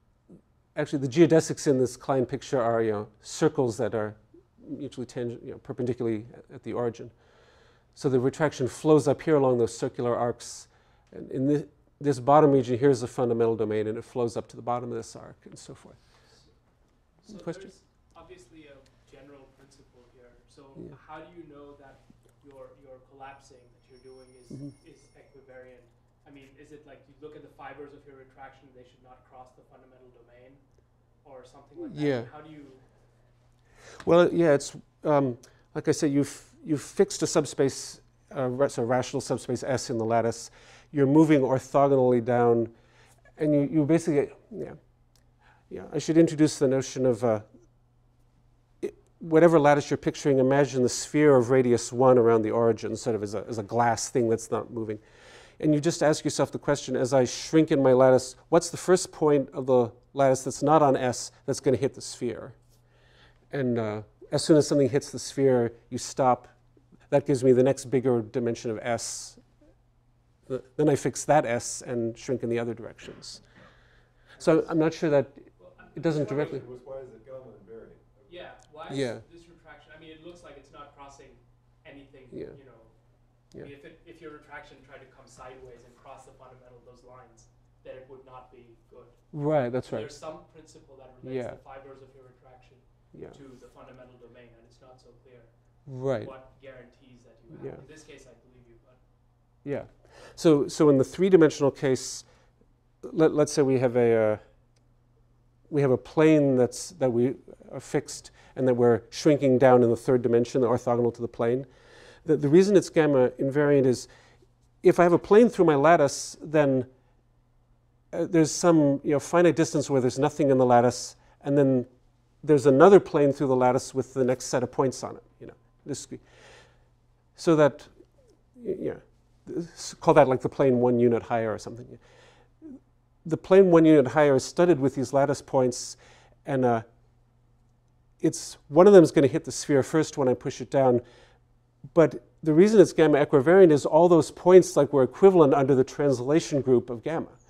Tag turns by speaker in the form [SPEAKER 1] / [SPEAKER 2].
[SPEAKER 1] actually the geodesics in this Klein picture are you know, circles that are mutually tangent, you know, perpendicularly at the origin. So the retraction flows up here along those circular arcs. And in this, this bottom region, here's the fundamental domain, and it flows up to the bottom of this arc and so forth.
[SPEAKER 2] So
[SPEAKER 1] Question?
[SPEAKER 2] obviously a general principle here. So
[SPEAKER 1] Yeah.
[SPEAKER 2] how do you know that your your collapsing that you're doing is
[SPEAKER 1] Mhm.
[SPEAKER 2] is equivariant? I mean, is it like you look at the fibers of your retraction, they should not cross the fundamental domain, or something like that?
[SPEAKER 1] Yeah.
[SPEAKER 2] How do you?
[SPEAKER 1] Well, yeah, it's um, like I said, you've, you've fixed a subspace, uh, so rational subspace S in the lattice. You're moving orthogonally down, and you, you basically, yeah, yeah. I should introduce the notion of uh, it, whatever lattice you're picturing. Imagine the sphere of radius one around the origin, sort of as a, as a glass thing that's not moving. And you just ask yourself the question: as I shrink in my lattice, what's the first point of the lattice that's not on S that's going to hit the sphere? And uh, as soon as something hits the sphere, you stop. That gives me the next bigger dimension of S. Then I fix that S and shrink in the other directions. So I'm not sure that
[SPEAKER 2] Well,
[SPEAKER 1] it doesn't directly.
[SPEAKER 3] was why is it gamma invariant?
[SPEAKER 2] Yeah. Why is
[SPEAKER 1] Yeah.
[SPEAKER 2] this retraction? I mean, it looks like it's not crossing anything.
[SPEAKER 1] Yeah.
[SPEAKER 2] You know.
[SPEAKER 1] Yeah.
[SPEAKER 2] I mean, if it if your retraction tried to come sideways and cross the fundamental of those lines, then it would not be good.
[SPEAKER 1] Right, that's
[SPEAKER 2] So
[SPEAKER 1] right.
[SPEAKER 2] There's some principle that relates
[SPEAKER 1] Yeah.
[SPEAKER 2] the fibers of your retraction
[SPEAKER 1] Yeah,
[SPEAKER 2] to the fundamental domain, and it's not so clear
[SPEAKER 1] right.
[SPEAKER 2] what guarantees that you have.
[SPEAKER 1] Yeah.
[SPEAKER 2] In this case, I believe you, but
[SPEAKER 1] Yeah. So, so in the three-dimensional case, let, let's say we have a uh, we have a plane that's that we are fixed and that we're shrinking down in the third dimension, orthogonal to the plane. The, the reason it's gamma invariant is if I have a plane through my lattice, then uh, there's some you know, finite distance where there's nothing in the lattice, and then there's another plane through the lattice with the next set of points on it. You know, this, so that y- yeah, call that like the plane one unit higher or something. The plane one unit higher is studded with these lattice points, and uh, it's one of them is going to hit the sphere first when I push it down. But the reason it's gamma equivariant is all those points like were equivalent under the translation group of gamma.